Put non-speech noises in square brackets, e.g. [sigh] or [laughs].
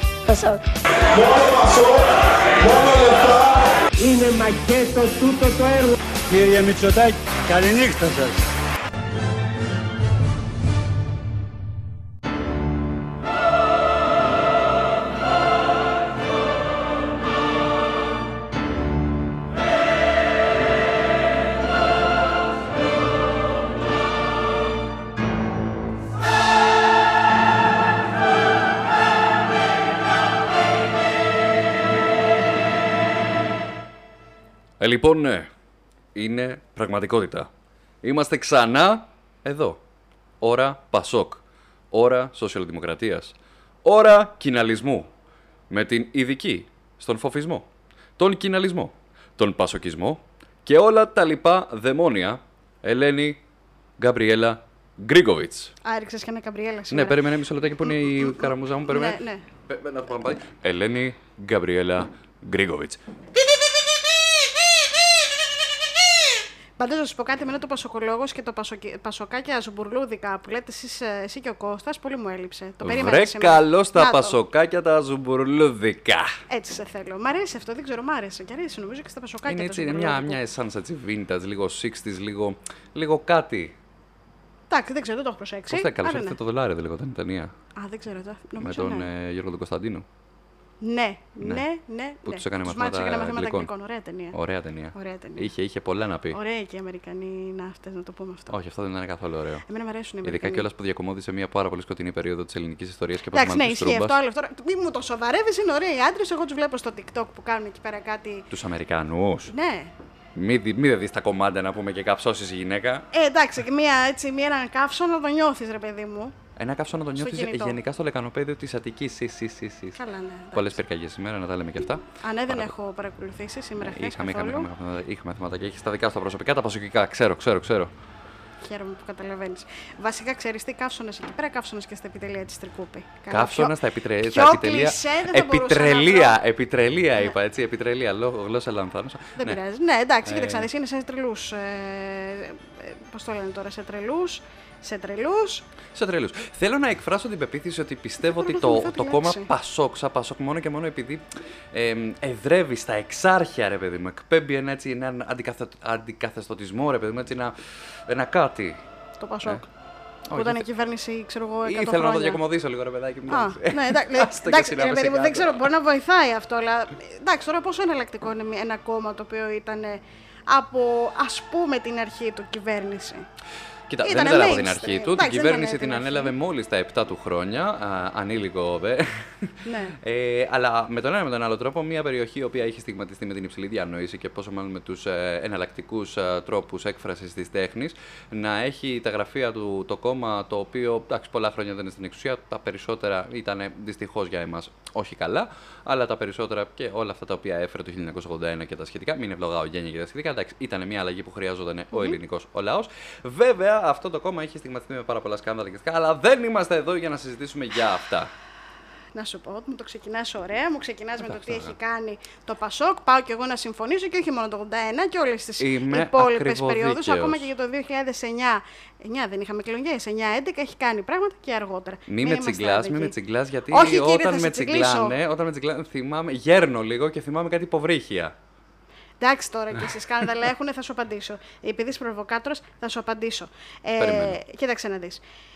Πασόκ. Είναι μακέτο τούτο το έργο. Κύριε Μητσοτάκη, καληνύχτα σας. Ε, λοιπόν, ναι. Είναι πραγματικότητα. Είμαστε ξανά εδώ. Ώρα Πασόκ. Ώρα σοσιαλδημοκρατίας. Ώρα κοιναλισμού. Με την ειδική στον φοφισμό. Τον κοιναλισμό. Τον πασοκισμό. Και όλα τα λοιπά δαιμόνια. Ελένη Γκαμπριέλα Γκρίγκοβιτς. Άριξε και ένα καμπριέλα Ναι, σήμερα. περίμενε μισό λεπτάκι που είναι η καραμουζά μου. Περίμενε. Ναι, ναι. Πε- Να το πάμε πάλι. Ελένη Γκαμπριέλα Γκρίγκοβιτς. Πάντως να σα πω κάτι, εμένα το πασοκολόγος και το πασοκι... πασοκάκια ζουμπουρλούδικα που λέτε εσείς, ε, εσύ και ο Κώστας, πολύ μου έλειψε. Το περίμενα Βρε σήμερα. καλό στα Να το. πασοκάκια τα ζουμπουρλούδικα. Έτσι σε θέλω. Μ' αρέσει αυτό, δεν ξέρω, μ' άρεσε. Και αρέσει νομίζω και στα πασοκάκια. Είναι τα έτσι, είναι μια, ζουμπουρλούδικα. μια essence έτσι vintage, λίγο 60s, λίγο, λίγο κάτι. Εντάξει, δεν ξέρω, δεν το έχω προσέξει. Πώ θα καλώς Άρα ήρθε ναι. το δολάριο, δεν λέγονταν η ταινία. Α, δεν ξέρω. Το... Με Νομίζω τον ναι. ε, Γιώργο τον Κωνσταντίνο. Ναι, ναι, ναι. Που ναι. τους έκανε Τους μαθήματα μάθησε, έκανε μαθήματα αγγλικών. αγγλικών. Ωραία ταινία. Ωραία ταινία. Ωραία ταινία. Είχε, είχε πολλά να πει. Ωραία και οι Αμερικανοί να αυτές, να το πούμε αυτό. Όχι, αυτό δεν ήταν καθόλου ωραίο. Εμένα μου αρέσουν οι Ειδικά Αμερικανοί. κιόλας που διακομώδησε μια πάρα πολύ σκοτεινή περίοδο της ελληνικής ιστορίας και Εντάξει, ναι, τη ισχύει αυτό. Τρούμπα. Άλλο τώρα. Μη μου το σοβαρεύεις, είναι ωραίοι οι άντρες. Εγώ τους βλέπω στο TikTok που κάνουν εκεί πέρα κάτι. Τους Αμερικανούς. Ναι. Μη, δει- μη δεν δεις τα κομμάτια να πούμε και καψώσεις η γυναίκα. Ε, εντάξει, και μία, έτσι, μία έναν καύσο να το νιώθεις, ρε παιδί μου. Ένα καψό να τον Στο νιώθεις κινητό. γενικά στο λεκανοπέδιο της Αττικής. Σι, σι, σι, σι. Καλά, ναι. εντάξει. Πολλές πυρκαγιές σήμερα, να τα λέμε και αυτά. Α, ναι, δεν Πάρα έχω παρακολουθήσει σήμερα χθες. Είχαμε, είχαμε, είχαμε, είχαμε, είχαμε θέματα και έχεις τα δικά σου τα προσωπικά, τα πασοκικά. Ξέρω, ξέρω, ξέρω. Χαίρομαι που καταλαβαίνεις. Βασικά, ξέρεις τι καύσωνες εκεί πέρα, καύσωνες και στα επιτελεία της Τρικούπη. Καλά, Καύσωνα πιο- στα, επιτρε... πιο στα επιτελεία. κλισέ δεν θα μπορούσα να επιτρελεία, βρω. επιτρελεία είπα έτσι. Επιτρελεία, λόγω γλώσσα λανθάνουσα. Δεν Ναι. πειράζει. Ναι, εντάξει, Ε, κοίταξε να δεις, είναι σε τρελούς. Ε, ε, Πώς το λένε τώρα, σε τρελούς. Σε τρελούς. Σε τρελούς. Θέλω να εκφράσω την πεποίθηση ότι πιστεύω ότι να το, θυμηθώ το τη κόμμα λέξη. Πασόκ, σαν Πασόκ, μόνο και μόνο επειδή ε, εδρεύει στα εξάρχεια, ρε παιδί μου, εκπέμπει ένα, έτσι, έναν αντικαθε, αντικαθεστοτισμό, ρε παιδί μου, έτσι, ένα, ένα κάτι. Το Πασόκ. Ε, που όχι, ήταν θε- η κυβέρνηση, ξέρω εγώ, 100 Ή θέλω χρόνια. να το διακομωδήσω λίγο, ρε παιδάκι μου. Α, εντάξει. ναι, [laughs] εντάξει, Άστο και εντάξει εσύ να ρε πες παιδί μου, δεν κάτω. ξέρω, μπορεί να βοηθάει αυτό, αλλά εντάξει, τώρα πόσο εναλλακτικό είναι μια- ένα κόμμα το οποίο ήταν ε, από ας πούμε την αρχή του κυβέρνηση. Κοίτα, Ήτανε δεν ήταν από την mainstream. αρχή του. Την Εντάξει, δεν κυβέρνηση ήταν την την αρχή. ανέλαβε μόλις τα 7 του χρόνια. Α, ανήλικο, δε. Ναι. Ε, αλλά με τον ένα με τον άλλο τρόπο, μια περιοχή η οποία έχει στιγματιστεί με την υψηλή διανόηση και πόσο μάλλον με τους ε, εναλλακτικούς τρόπους έκφρασης της τέχνης, να έχει τα γραφεία του το κόμμα το οποίο εντάξει, πολλά χρόνια δεν είναι στην εξουσία. Τα περισσότερα ήταν δυστυχώς για εμάς όχι καλά, αλλά τα περισσότερα και όλα αυτά τα οποία έφερε το 1981 και τα σχετικά. Μην ευλογάω γένεια και τα σχετικά. Εντάξει, ήταν μια αλλαγή που χρειαζόταν ο ελληνικός ο λαός. Βέβαια, αυτό το κόμμα έχει στιγματιστεί με πάρα πολλά σκάνδαλα και σχετικά, αλλά δεν είμαστε εδώ για να συζητήσουμε για αυτά. Να σου πω, μου το ξεκινάς ωραία, μου ξεκινάς με το Εντάξει, τι ωραία. έχει κάνει το Πασόκ. Πάω κι εγώ να συμφωνήσω και όχι μόνο το 81 και όλες τις Είμαι υπόλοιπες ακριβοδίκαιος. περιόδους. Ακόμα και για το 2009. 9 δεν είχαμε εκλογές. 9-11 έχει κάνει πράγματα και αργότερα. Μη με είμαστε τσιγκλάς, μη άδικοι. με τσιγκλάς, γιατί Όχι, κύριε, θα όταν σε με τσιγκλίσω. τσιγκλάνε, όταν με τσιγκλάνε, θυμάμαι, γέρνω λίγο και θυμάμαι κάτι υποβρύχια. Εντάξει τώρα και σε σκάνδαλα έχουν, θα σου απαντήσω. Επειδή είσαι προβοκάτορας, θα σου απαντήσω. Ε, Περιμένω. κοίταξε να δεις.